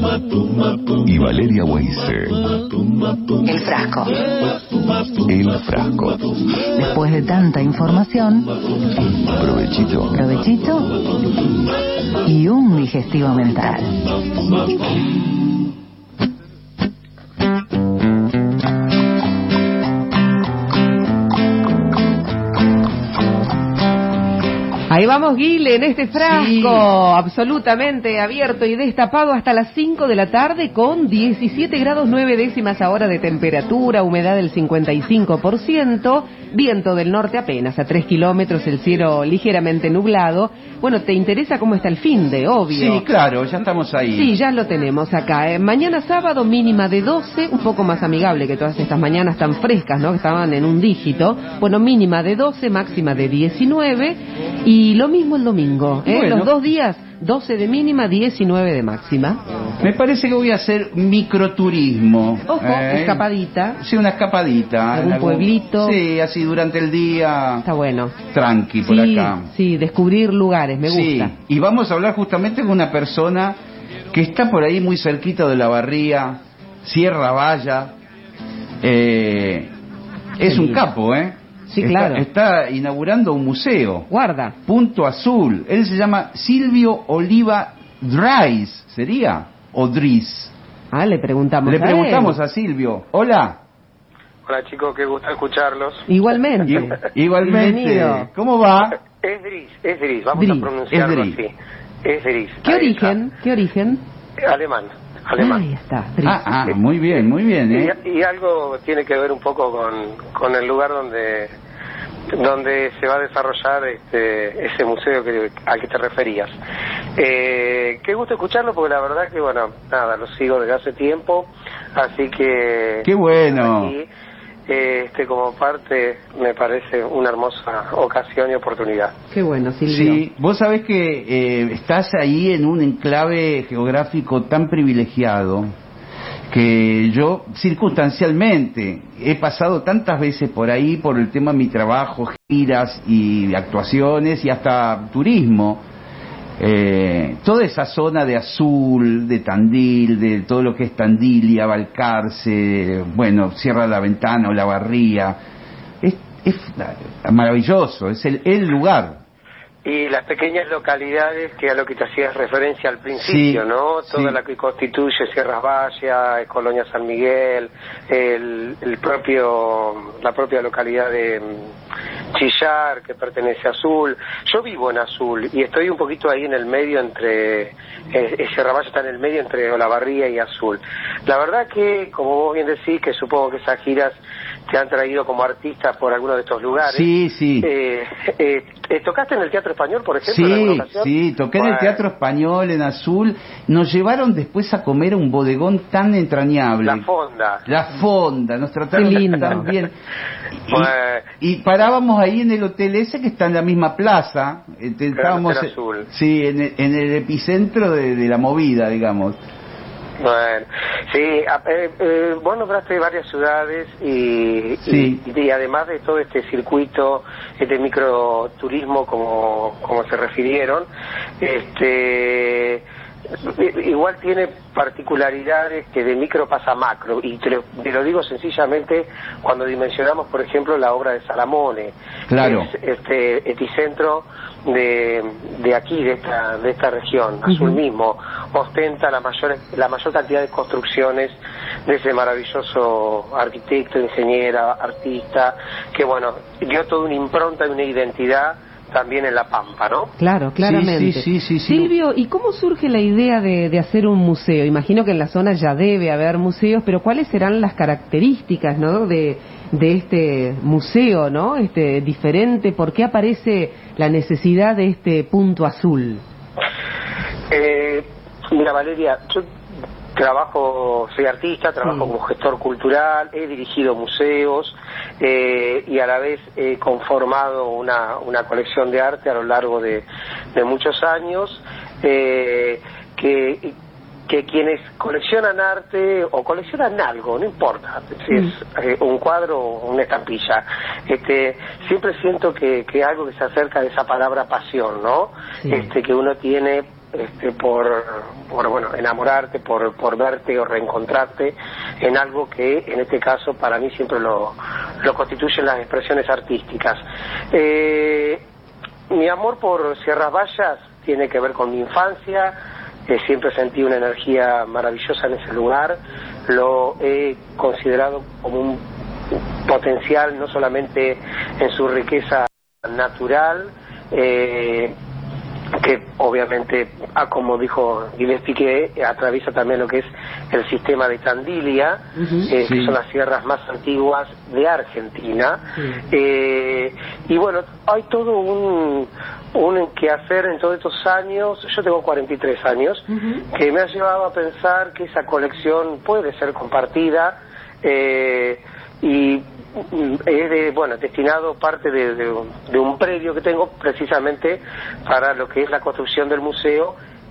y Valeria Weise. El frasco. El frasco. Después de tanta información, Provechito. provechito y un digestivo mental. Ahí vamos, Guile, en este frasco, absolutamente abierto y destapado hasta las 5 de la tarde con 17 grados 9 décimas ahora de temperatura, humedad del 55%, viento del norte apenas a 3 kilómetros, el cielo ligeramente nublado. Bueno, ¿te interesa cómo está el fin de, obvio? Sí, claro, ya estamos ahí. Sí, ya lo tenemos acá. eh. Mañana sábado mínima de 12, un poco más amigable que todas estas mañanas tan frescas, ¿no? Que estaban en un dígito. Bueno, mínima de 12, máxima de 19 y lo mismo el domingo. ¿eh? Bueno. Los dos días, 12 de mínima, 19 de máxima. Me parece que voy a hacer microturismo. Ojo, ¿eh? escapadita. Sí, una escapadita. ¿Algún En pueblito? Sí, así durante el día. Está bueno. Tranqui por sí, acá. sí, descubrir lugares, me Sí, gusta. y vamos a hablar justamente con una persona que está por ahí muy cerquita de la barría, Sierra Valla. Eh, es un capo, ¿eh? Sí, Está- claro. Está inaugurando un museo. Guarda. Punto Azul. Él se llama Silvio Oliva Dries, ¿sería? O Dries. Ah, le preguntamos. Le a preguntamos él. a Silvio. Hola. Hola chicos, qué gusto escucharlos. Igualmente. I- igualmente. Bienvenido. ¿Cómo va? Es Dries, es Dries, vamos Dries, a pronunciarlo es Dries. así. Es Dries. ¿Qué ahí origen? ¿Qué origen? está. Alemán, alemán. Ahí está. Ah, ah, muy bien, muy bien, ¿eh? Y, y algo tiene que ver un poco con, con el lugar donde donde se va a desarrollar este, ese museo que, al que te referías. Eh, qué gusto escucharlo porque la verdad que, bueno, nada, lo sigo desde hace tiempo, así que... Qué bueno. aquí, este, como parte me parece una hermosa ocasión y oportunidad. Qué bueno, Silvio. Sí, vos sabés que eh, estás ahí en un enclave geográfico tan privilegiado que yo circunstancialmente he pasado tantas veces por ahí por el tema de mi trabajo, giras y actuaciones y hasta turismo. Eh, toda esa zona de Azul, de Tandil, de todo lo que es Tandilia, Balcarce, bueno, Sierra de la Ventana o La Barría, es, es maravilloso, es el, el lugar. Y las pequeñas localidades que a lo que te hacías referencia al principio, Sí, ¿no? Toda sí. la que constituye Sierras Vallas, Colonia San Miguel, el, el propio, la propia localidad de mm, Chillar, que pertenece a Azul. Yo vivo en Azul y estoy un poquito ahí en el medio entre, eh, eh, Sierra está en el medio entre Olavarría y Azul. La verdad que, como vos bien decís, que supongo que esas giras te han traído como artista por alguno de estos lugares. Sí, sí. Eh, eh, eh, ¿Tocaste en el Teatro Español, por ejemplo? en Sí, ocasión? sí, toqué en el Teatro Español en Azul. Nos llevaron después a comer a un bodegón tan entrañable. La Fonda. La fonda, nos trataron tan bien. Y, Bueno. y parábamos ahí en el hotel ese que está en la misma plaza. Eh, Estábamos, Hotel Azul. sí, en el, en el epicentro de, de la movida, digamos. Bueno, sí, eh, eh, vos nombraste varias ciudades y, Sí. y, y además de todo este circuito de microturismo como, como se refirieron, este igual tiene particularidades que de micro pasa a macro y te lo, te lo digo sencillamente cuando dimensionamos por ejemplo la obra de Salamone Claro. que es este epicentro de, de aquí de esta de esta región Azul mismo ostenta la mayor la mayor cantidad de construcciones de ese maravilloso arquitecto ingeniera artista que bueno dio toda una impronta y una identidad también en la Pampa, ¿no? Claro, claramente. sí, sí, sí, sí. Silvio, ¿y cómo surge la idea de, de hacer un museo? Imagino que en la zona ya debe haber museos, pero ¿cuáles serán las características, ¿no? De, de este museo, ¿no? Este diferente, ¿por qué aparece la necesidad de este punto azul? Eh, mira, Valeria, yo trabajo, soy artista, trabajo Sí. como gestor cultural, he dirigido museos eh, y a la vez he conformado una, una colección de arte a lo largo de, de muchos años eh, que que quienes coleccionan arte o coleccionan algo, no importa si es eh, un cuadro o una estampilla, este, siempre siento que, que algo que se acerca de esa palabra pasión, ¿no? Sí. Este, que uno tiene este, por, bueno enamorarte, por, por verte o reencontrarte en algo que en este caso para mí siempre lo, lo constituyen las expresiones artísticas. Eh, mi amor por Sierras Vallas tiene que ver con mi infancia, eh, siempre sentí una energía maravillosa en ese lugar, lo he considerado como un potencial no solamente en su riqueza natural, eh, que obviamente, ah, como dijo Gillespie, que atraviesa también lo que es el sistema de Tandilia, eh, Sí. que son las sierras más antiguas de Argentina. Eh, y bueno, hay todo un, un quehacer en todos estos años, yo tengo 43 años, que me ha llevado a pensar que esa colección puede ser compartida eh, y es de, bueno, destinado parte de, de un- de un predio que tengo precisamente para lo que es la construcción del museo